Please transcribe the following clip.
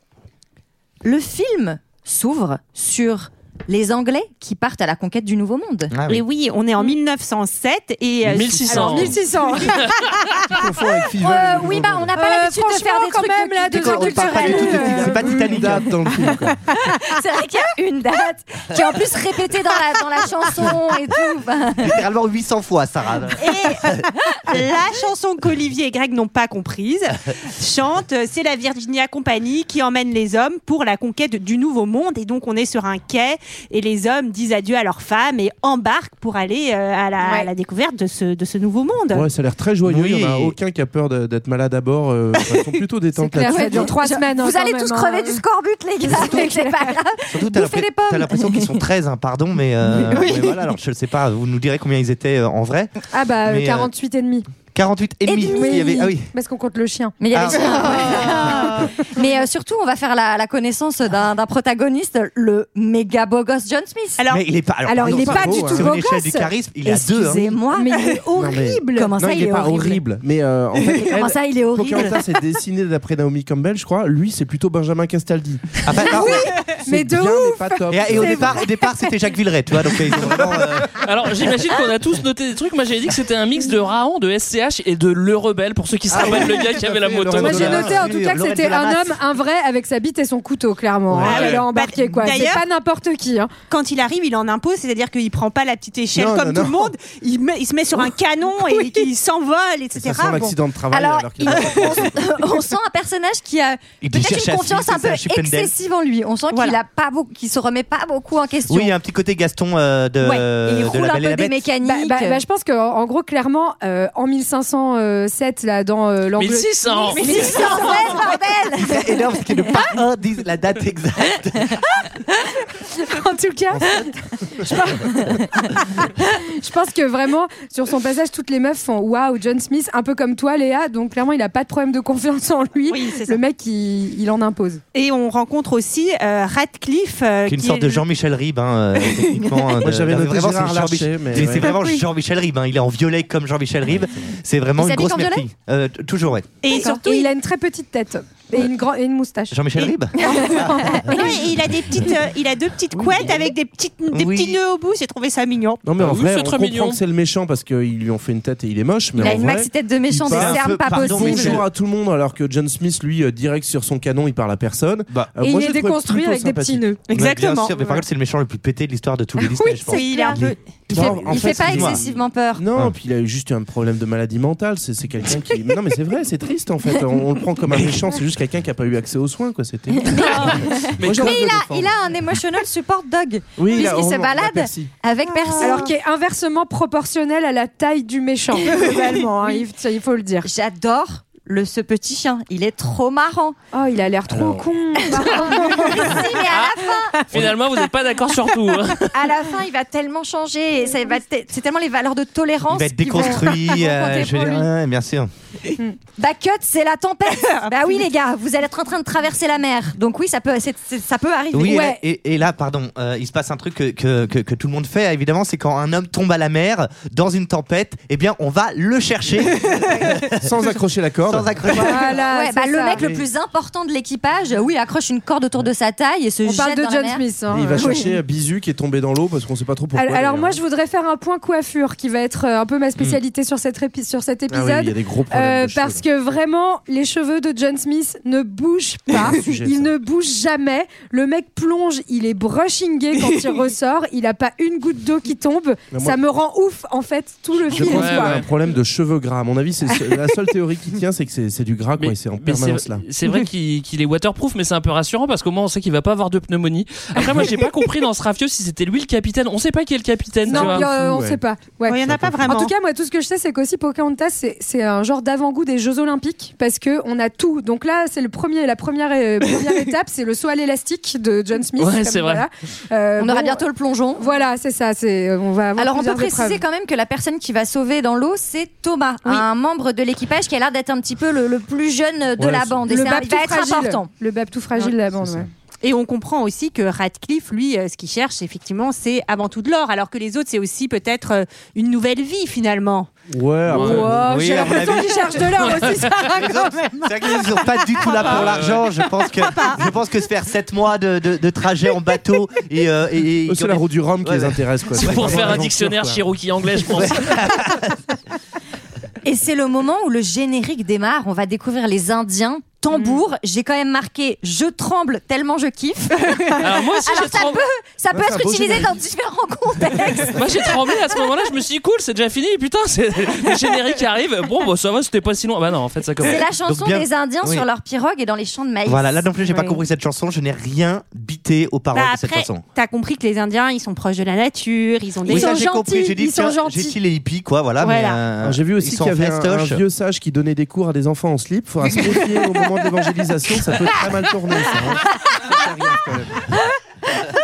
Le film s'ouvre sur les Anglais qui partent à la conquête du Nouveau Monde. Mais oui, on est en 1907 et. euh, 1600. alors, 1600. Euh, oui, bah on n'a pas Euh, l'habitude de faire franchement, des quand trucs même, là, de deux ans culture de culturel. C'est pas Titanic. hein, dans le film. C'est vrai qu'il y a une date qui est en plus répétée dans la, dans la chanson et tout. Bah, Littéralement 800 fois, Sarah. La chanson qu'Olivier et Greg n'ont pas comprise chante euh, C'est la Virginia Company qui emmène les hommes pour la conquête du Nouveau Monde. Et donc, on est sur un quai et les hommes disent adieu à leurs femmes et embarquent pour aller euh, à, la, à la découverte de ce, de ce Nouveau Monde. Ouais, ça a l'air très joyeux. Oui. Il n'y en a aucun qui a peur de- d'être malade à bord. euh, enfin, ils sont plutôt détentes clair, Ah là-dessus. ouais, dure trois je- semaines, hein, Vous quand allez même, tous hein. crever du scorbut, les gars. donc C'est pas grave. Surtout, t'as Bouffer l'appre- des pommes. t'as l'impression qu'ils sont 13, hein, pardon, mais, euh, Oui. mais voilà. Alors, je ne sais pas, vous nous direz combien ils étaient euh, en vrai. Ah bah Mais, euh, 48 et demi. 48 et demi. parce qu'il y avait- ah oui. Parce qu'on compte le chien. Mais, il y avait- Ah. Mais euh, surtout, on va faire la, la connaissance d'un d'un protagoniste, le méga beau gosse John Smith. Alors, mais il est pas. Alors, Alors, pardon, il est c'est pas beau, du hein. tout Sur beau une échelle du gosse. charisme, il a deux. hein. Excusez-moi, mais il est horrible. Comment non, ça, il il n'est est pas horrible horrible. Mais euh, en fait, Comment elle- ça, il est horrible Pocahontas est dessiné d'après Naomi Campbell, je crois. Lui, c'est plutôt Benjamin Castaldi. Enfin, Ah alors, C'est mais de bien, ouf. mais pas top. et, et au départ, au départ, c'était Jacques Villeray, tu vois. Donc, ils ont vraiment, euh, Alors j'imagine qu'on a tous noté des trucs. Moi j'avais dit que c'était un mix de Raon, de SCH et de Le Rebelle pour ceux qui se Ah rappellent le oui, gars tout qui à avait fait, la le moto. Rebelle. Moi j'ai noté en tout Sûr, cas que Lorraine c'était de la un Masse. homme, un vrai, avec sa bite et son couteau, clairement. Ouais. hein. Ouais. Il a embarqué quoi. C'est D'ailleurs- pas n'importe qui. hein. quand il arrive, il en impose, c'est-à-dire qu'il prend pas la petite échelle Non, comme non, tout non. le monde. Il, met- il se met sur un canon et il s'envole, etc. Ça sent Bon. l'accident de travail. Alors, alors qu'il il- a- on, on sent un personnage qui a Il dit peut-être cherche une à confiance suivre, un c'est peu ça, Chippendale. excessive en lui. On sent qu'il Voilà. a pas beaucoup, qu'il se remet pas beaucoup en question. oui, il y a un petit côté Gaston euh, de, Ouais, et il de roule la un Belle et peu la des Bête. mécaniques. Bah, bah, bah, je pense qu'en en gros, clairement, euh, en 1507, là, dans euh, l'Angleterre. 1600 Mais c'est sans cesse, bordel C'est énorme parce qu'ils ne pas Hein un disent la date exacte. En tout cas, je pense- je pense que vraiment, sur son passage, toutes les meufs font Waouh, John Smith, un peu comme toi, Léa. Donc, clairement, il a pas de problème de confiance en lui. Oui, c'est ça. Le mec, il, il en impose. Et on rencontre aussi euh, Radcliffe. euh, Qui est une qui sorte est de Jean-Michel Ribes, hein, euh, techniquement. hein, Moi, j'avais de- noté vraiment, Gérard c'est Jean-Michel- Larcher, mais Ah c'est ouais. vraiment Oui. Jean-Michel Ribes. hein, Il est en violet comme Jean-Michel Ribes. C'est vraiment une Il s'habille grosse en violet merquille. Euh, t- toujours, ouais. Et D'accord. surtout, Et il il a une très petite tête. Et une, grand- et Ah une moustache. Jean-Michel Ribes Non, et il a des petites, euh, il a deux petites couettes avec des petites, des petits nœuds au bout. J'ai trouvé ça mignon. Non, mais en Oui, vrai, c'est on très comprend mignon. que c'est le méchant parce qu'ils lui ont fait une tête et il est moche. Mais Il a en une vrai, maxi tête de méchant, il des parle- cernes pas Pardon, possibles. bonjour à tout le monde, alors que John Smith, lui, euh, direct sur son canon, il parle à personne. Bah. Euh, Et moi, il je est le trouvais déconstruit plutôt avec des petits sympathique. nœuds. Mais Bien sûr, mais par contre, c'est le méchant le plus pété de l'histoire de tous les Disney, je pense. c'est- Il est un peu. Il fait, Non, en il fait pas excuse-moi. excessivement peur. Ah. Non, puis il a eu juste un problème de maladie mentale. C'est c'est quelqu'un qui. Mais non, mais c'est vrai, c'est triste en fait. On, on le prend comme un méchant. C'est juste quelqu'un qui a pas eu accès aux soins, quoi. C'était. Mais, Moi, j'arrête de il, a, défendre. il a un emotional support dog. Oui, il a- puisqu'il on- se on balade l'a Percy. avec Percy. Ah. Alors qui est inversement proportionnel à la taille du méchant, globalement, hein, il, ça, il faut le dire. J'adore le, ce petit chien. Il est trop marrant. Oh, il a l'air trop Alors- con. Finalement, vous n'êtes pas d'accord sur tout. hein. à la fin, il va tellement changer. et ça va t- C'est tellement les valeurs de tolérance. Il va être qui vont- déconstruit. qui vont euh, compter je veux pour dire, lui. ouais, bien sûr. Bah cut, c'est la tempête. bah oui les gars, vous allez être en train de traverser la mer. Donc oui, ça peut, c'est- c'est- ça peut arriver. Oui, et là- et, et là, pardon, euh, il se passe un truc que, que, que- que tout le monde fait, évidemment, c'est quand un homme tombe à la mer dans une tempête, eh bien, on va le chercher Sans accrocher la corde. sans accrocher. Voilà, Ouais, c'est bah, le ça. mec le Oui. plus important de l'équipage, euh, oui, accroche une corde autour de sa taille et se On jette parle de dans la John mer. Smith. hein. Et il va Oui. chercher Bisu qui est tombé dans l'eau parce qu'on sait pas trop pourquoi. Alors, alors d'ailleurs. moi, je voudrais faire un point coiffure qui va être euh, un Hmm. peu ma spécialité sur, cette répi- sur cet Ah oui, épisode. il y a des gros problèmes. Euh, de cheveux, parce là. que vraiment, les cheveux de John Smith ne bougent pas. C'est un sujet, ça. il ne bouge jamais. Le mec plonge, il est brushingé quand il ressort. Il n'a pas une goutte d'eau qui tombe. Mais moi- Ça me rend ouf, en fait, tout le Je film. pense quoi. qu'il a un problème de cheveux gras. À mon avis, c'est c'est- la seule théorie qui tient, c'est que c'est c'est du gras, quoi. et C'est en Mais c'est- permanence là. C'est vrai qu'il qu'il est waterproof, mais c'est un peu rassurant parce qu'au moins on sait qu'il va pas avoir de pneumonie. Après, moi j'ai pas compris dans ce rafieux si c'était lui le capitaine. On sait pas qui est le capitaine. Non, tu vois. y a- on ouais. sait pas. Ouais. Il y en a pas vraiment. En tout cas, moi, tout ce que je sais, c'est qu'aussi Pocahontas, c'est- c'est un genre d'avant-goût des Jeux Olympiques parce que on a tout. Donc là, c'est le premier, la première, euh, première étape, c'est le saut à l'élastique de John Smith. Ouais, comme c'est vrai. Euh, On bon, aura bientôt le plongeon. Voilà, c'est ça. C'est euh, on va. avoir Alors on peut plusieurs préciser épreuves. quand même que la personne qui va sauver dans l'eau, c'est Thomas, un membre de l'équipage qui a l'air d'être un petit peu le, le plus jeune euh, de Ouais, la c'est- bande. Et le c'est un- bab il tout va être fragile. important. Le bab tout fragile de la bande. ouais. Et on comprend aussi que Radcliffe, lui, euh, ce qu'il cherche, effectivement, c'est avant tout de l'or, alors que les autres, c'est aussi peut-être euh, une nouvelle vie, finalement. Ouais, après. Wow, Oui, J'ai à mon l'impression avis. qu'il cherche de l'or aussi, Sarah, Les quand autres, même. C'est vrai qu'ils sont pas du tout là pour l'argent. Je pense que je pense que se faire 7 mois de, de, de trajet en bateau et, euh, et, et- Eux, C'est la roue du Rhum qui Ouais, les ouais. intéresse, quoi. C'est pour vraiment faire un l'aventure, dictionnaire quoi. Cherokee anglais, je pense. Et c'est le moment où le générique démarre. On va découvrir les Indiens. Tambour, Mm. j'ai quand même marqué je tremble tellement je kiffe. Alors moi aussi j'ai Alors ça tremblé. peut, ça peut Ouais, c'est un être beau utilisé générique. dans différents contextes. Moi j'ai tremblé à ce moment-là, je me suis dit cool, c'est déjà fini, putain, c'est le générique qui arrive. Bon, bah ça va, c'était pas si long. Bah non, en fait ça commence. C'est la chanson Donc bien- des Indiens oui. sur leur pirogue et dans les champs de maïs. Voilà, là non plus, j'ai pas Oui. compris cette chanson. Je n'ai rien bité aux paroles Bah, de cette après, chanson. t'as compris que les Indiens, ils sont proches de la nature, ils ont des... oui, sont ça, j'ai gentils, compris. J'ai dit, ils sont tiens, gentils. j'ai dit les hippies, quoi, voilà. Voilà. mais, euh, Alors, J'ai vu ils euh. aussi sont qu'il y avait un, un festoches. vieux sage qui donnait des cours à des enfants en slip. Faudra se méfier au moment de l'évangélisation, ça peut très mal tourner. ça, hein. Ça arrive, quand même.